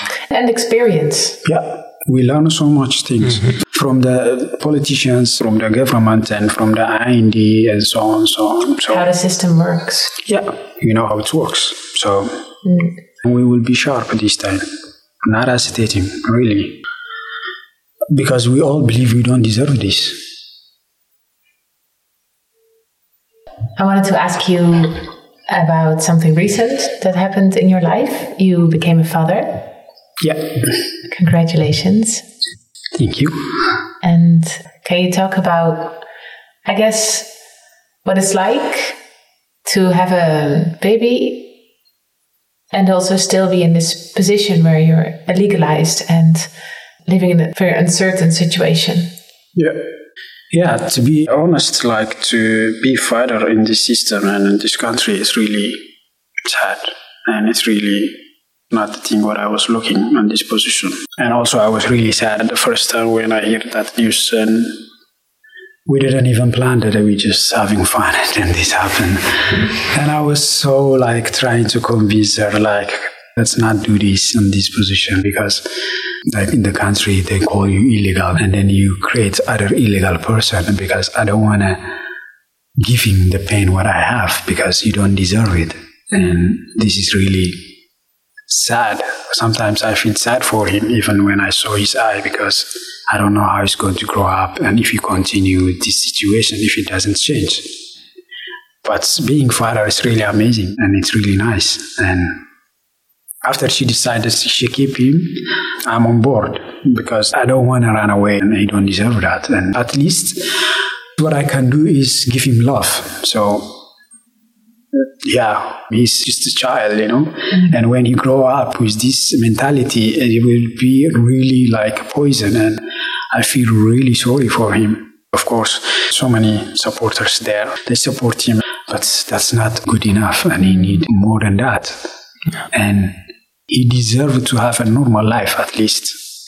And experience. yeah we learn so much things from the politicians from the government and from the IND and so on so on so How the system works. yeah you know how it works so Mm. we will be sharp this time. Not hesitating really. Because we all believe we don't deserve this I wanted to ask you about something recent that happened in your life. You became a father. yeah Congratulations. thank you And can you talk about, I guess, what it's like to have a baby and also still be in this position where you're legalized and living in a very uncertain situation? Yeah. Yeah, to be honest, like to be fighter in this system and in this country is really sad. And it's really not the thing what I was looking on this position. And also I was really sad the first time when I heard that news and we didn't even plan that we just having fun and then this happened. and I was so like trying to convince her like let's not do this in this position because like in the country they call you illegal and then you create other illegal person because I don't wanna give him the pain what I have because you don't deserve it. And this is really sad. Sometimes I feel sad for him even when I saw his eye because I don't know how he's going to grow up and if he continue this situation, if it doesn't change. But being father is really amazing and it's really nice. And after she decided she keep him, I'm on board because I don't want to run away and he don't deserve that. And at least what I can do is give him love. So yeah, he's just a child, you know. Mm-hmm. And when he grow up with this mentality, it will be really like poison. And I feel really sorry for him. Of course, so many supporters there, they support him, but that's not good enough. And he need more than that. And he deserved to have a normal life at least.